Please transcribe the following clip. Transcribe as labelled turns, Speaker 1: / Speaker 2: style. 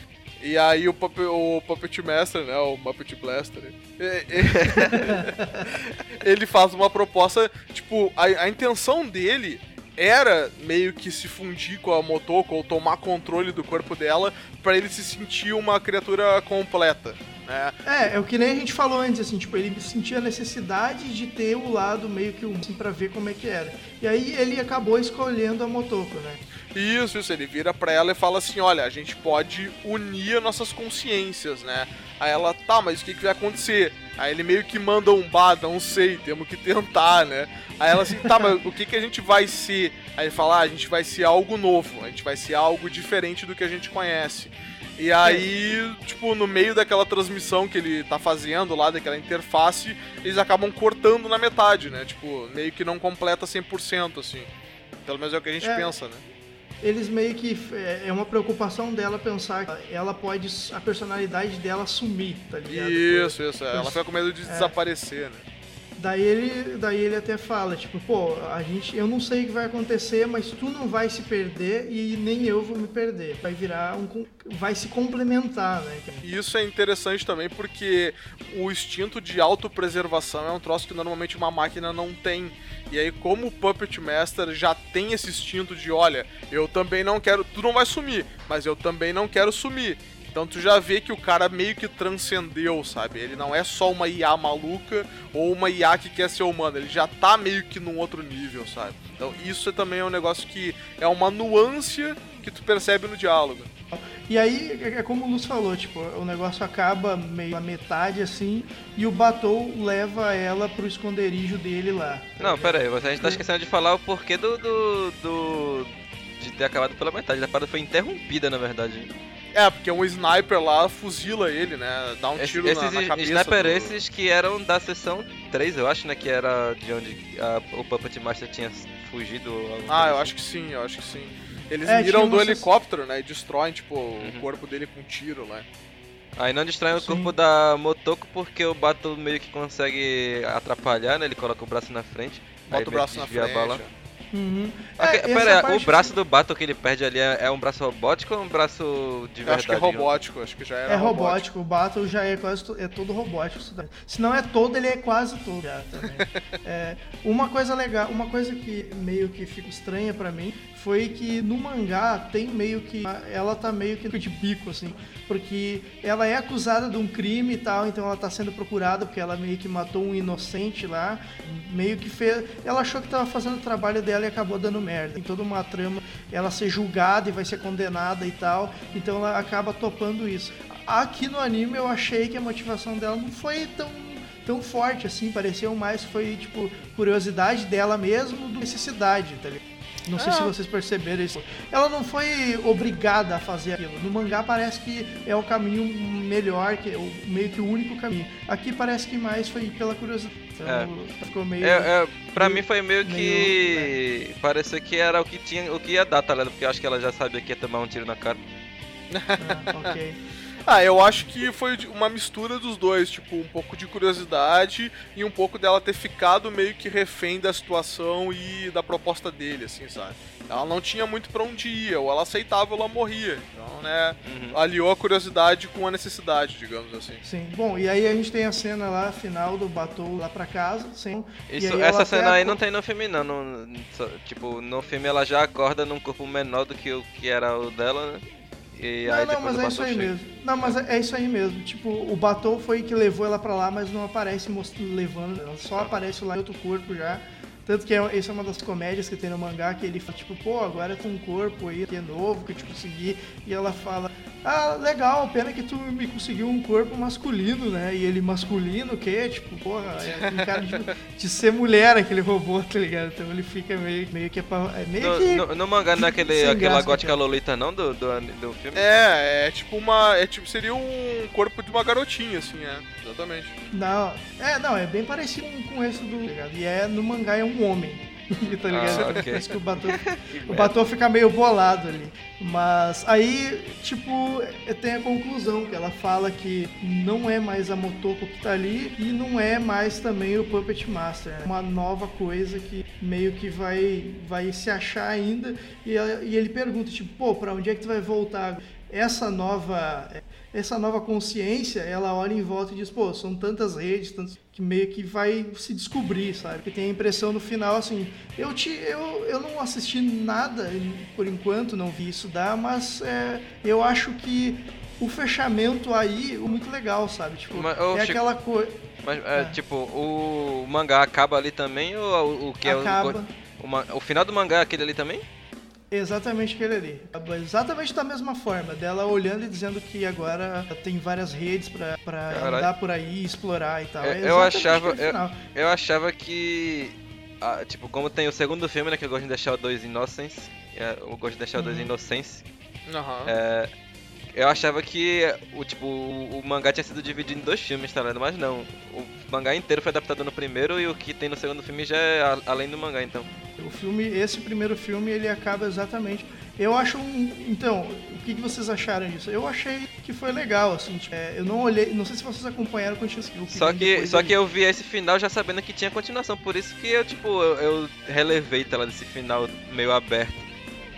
Speaker 1: E aí o, Puppet, o Puppet Master, né, o Muppet Blaster, ele faz uma proposta, tipo, a, a intenção dele era meio que se fundir com a Motoko ou tomar controle do corpo dela para ele se sentir uma criatura completa. Né?
Speaker 2: É, é o que nem a gente falou antes, assim, tipo, ele sentia a necessidade de ter o lado meio que um, assim, pra ver como é que era. E aí ele acabou escolhendo a Motoko, né?
Speaker 1: Isso, isso, ele vira pra ela e fala assim, olha, a gente pode unir nossas consciências, né? Aí ela, tá, mas o que, que vai acontecer? Aí ele meio que manda um bah, não sei, temos que tentar, né? Aí ela assim, tá, mas o que, que a gente vai ser? Aí ele fala, ah, a gente vai ser algo novo, a gente vai ser algo diferente do que a gente conhece. E aí, tipo, no meio daquela transmissão que ele tá fazendo lá, daquela interface, eles acabam cortando na metade, né? Tipo, meio que não completa 100%, assim. Pelo menos é o que a gente é. pensa, né?
Speaker 2: Eles meio que é, é uma preocupação dela pensar que ela pode a personalidade dela sumir, tá ligado?
Speaker 1: Isso, isso. Ela fica com medo de é. desaparecer, né?
Speaker 2: Daí ele, daí ele até fala, tipo, pô, a gente, eu não sei o que vai acontecer, mas tu não vai se perder e nem eu vou me perder. Vai virar um, vai se complementar, né?
Speaker 1: E isso é interessante também porque o instinto de autopreservação é um troço que normalmente uma máquina não tem. E aí, como o Puppet Master já tem esse instinto de, olha, eu também não quero, tu não vai sumir, mas eu também não quero sumir. Então tu já vê que o cara meio que transcendeu, sabe? Ele não é só uma IA maluca ou uma IA que quer ser humana, ele já tá meio que num outro nível, sabe? Então isso também é um negócio que é uma nuance que tu percebe no diálogo.
Speaker 2: E aí, é, é como o Luz falou, tipo, o negócio acaba meio a metade assim, e o Batou leva ela pro esconderijo dele lá.
Speaker 3: Não, pera aí, a gente tá esquecendo de falar o porquê do. do, do de ter acabado pela metade. A parada foi interrompida, na verdade.
Speaker 1: É, porque um sniper lá fuzila ele, né? Dá um tiro
Speaker 3: esses,
Speaker 1: na, na cabeça.
Speaker 3: Sniper
Speaker 1: do...
Speaker 3: esses que eram da sessão 3, eu acho, né? Que era de onde a, o Puppet Master tinha fugido.
Speaker 1: Ah, eu assim. acho que sim, eu acho que sim. Eles é, miram do helicóptero, né? E destroem, tipo, uhum. o corpo dele com um tiro lá.
Speaker 3: Aí não destroem o corpo da Motoko porque o Bato meio que consegue atrapalhar, né? Ele coloca o braço na frente.
Speaker 1: Bota o braço na frente. A bala.
Speaker 2: Uhum. É,
Speaker 3: pera,
Speaker 2: parte-
Speaker 3: o braço do Bato que ele perde ali é, é um braço robótico ou um braço de
Speaker 1: Eu
Speaker 3: verdade?
Speaker 1: acho que é robótico, acho que já era
Speaker 2: É robótico, o Battle já é quase é todo robótico. Se não é todo, ele é quase todo já. É, uma coisa legal, uma coisa que meio que fica estranha pra mim foi que no mangá tem meio que ela tá meio que de bico assim, porque ela é acusada de um crime e tal, então ela tá sendo procurada porque ela meio que matou um inocente lá, meio que fez, ela achou que tava fazendo o trabalho dela e acabou dando merda. Tem toda uma trama ela ser julgada e vai ser condenada e tal, então ela acaba topando isso. Aqui no anime eu achei que a motivação dela não foi tão tão forte assim, pareceu mais foi tipo curiosidade dela mesmo do necessidade, tá ligado? Não sei
Speaker 1: Ah.
Speaker 2: se vocês perceberam isso. Ela não foi obrigada a fazer aquilo. No mangá parece que é o caminho melhor, que é o, meio que o único caminho. Aqui parece que mais foi pela curiosidade. Então ficou meio.
Speaker 3: É, é, pra
Speaker 2: meio-
Speaker 3: mim foi meio
Speaker 2: meio-
Speaker 3: que. Pareceu que era o que tinha, o que ia dar, tá ligado? Porque eu acho que ela já sabia que ia tomar um tiro na cara.
Speaker 2: Ah, ok.
Speaker 1: Ah, eu acho que foi uma mistura dos dois, tipo, um pouco de curiosidade e um pouco dela ter ficado meio que refém da situação e da proposta dele, assim, sabe? Ela não tinha muito pra onde ir, ou ela aceitava ou ela morria. Então, né,
Speaker 3: Uhum.
Speaker 1: aliou a curiosidade com a necessidade, digamos assim.
Speaker 2: Sim. Bom, e aí a gente tem a cena lá, final do Batou lá pra casa. Sim. E
Speaker 3: Isso, essa cena aí
Speaker 2: aco-
Speaker 3: não tem no filme não. no- tipo, no filme ela já acorda num corpo menor do que o que era o dela, né? E
Speaker 2: Não,
Speaker 3: aí
Speaker 2: não, mas é isso aí
Speaker 3: chega.
Speaker 2: mesmo. Não, mas é é isso aí mesmo. Tipo, o Batou foi que levou ela pra lá, mas não aparece levando. Ela só aparece lá em outro corpo já. Tanto que é, essa é uma das comédias que tem no mangá, que ele fala, tipo, pô, agora com um corpo aí que é novo, que eu te consegui. E ela fala, ah, legal, pena que tu me conseguiu um corpo masculino, né? E ele masculino, o quê? Tipo, porra, é um cara de, de ser mulher aquele robô, tá ligado? Então ele fica meio, meio que... É meio
Speaker 3: No,
Speaker 2: que...
Speaker 3: no, no mangá não é aquele, aquela gótica. Lolita não do, do, do filme?
Speaker 1: É, é tipo uma. É tipo, seria um corpo de uma garotinha, assim, é. Exatamente.
Speaker 2: Não, é, não, é bem parecido com, com esse do. tá ligado? E é, no mangá é um homem. tá ligado?
Speaker 3: Ah, ok.
Speaker 2: Por isso que o Batou,
Speaker 3: Que
Speaker 2: o fica meio bolado ali. Mas aí, tipo, tem a conclusão que ela fala que não é mais a Motoko que tá ali e não é mais também o Puppet Master. É uma nova coisa que meio que vai, vai se achar ainda. E, ela- e ele pergunta, tipo, pô, pra onde é que tu vai voltar? Essa nova essa nova consciência, ela olha em volta e diz, pô, são tantas redes, tantos, que meio que vai se descobrir, sabe? Que tem a impressão no final, assim, eu, te, eu, eu não assisti nada, por enquanto, não vi isso dar, mas é, eu acho que o fechamento aí é muito legal, sabe? Tipo,
Speaker 3: Mas, ô,
Speaker 2: é
Speaker 3: Chico,
Speaker 2: aquela coisa...
Speaker 3: Mas, é,
Speaker 2: É.
Speaker 3: tipo, o mangá acaba ali também ou o, o que é
Speaker 2: Acaba.
Speaker 3: o, o, ma- o final do mangá é aquele ali também?
Speaker 2: Exatamente aquele ali. Exatamente da mesma forma, dela olhando e dizendo que agora tem várias redes pra, pra
Speaker 3: Caralho.
Speaker 2: andar por aí, explorar e tal.
Speaker 3: Eu-
Speaker 2: É
Speaker 3: eu achava-
Speaker 2: final.
Speaker 3: Eu achava que. ah, tipo, como tem o segundo filme, né? Que eu gosto de deixar o 2 Innocence. é, Eu gosto de deixar o 2
Speaker 2: Uhum.
Speaker 3: Innocence.
Speaker 1: Aham.
Speaker 3: É, eu achava que o tipo o, o mangá tinha sido dividido em dois filmes, tá ligado? Mas não. O mangá inteiro foi adaptado no primeiro e o que tem no segundo filme já é a- além do mangá, então.
Speaker 2: O filme, esse primeiro filme, ele acaba exatamente. Eu acho um. Então, o que, que vocês acharam disso? Eu achei que foi legal, assim. tipo, é, eu não olhei. Não sei se vocês acompanharam quando tinha o
Speaker 3: Só que, só
Speaker 2: dele.
Speaker 3: que eu vi esse final já sabendo que tinha continuação, por isso que eu, tipo, eu, eu relevei tá, lá, desse final meio aberto.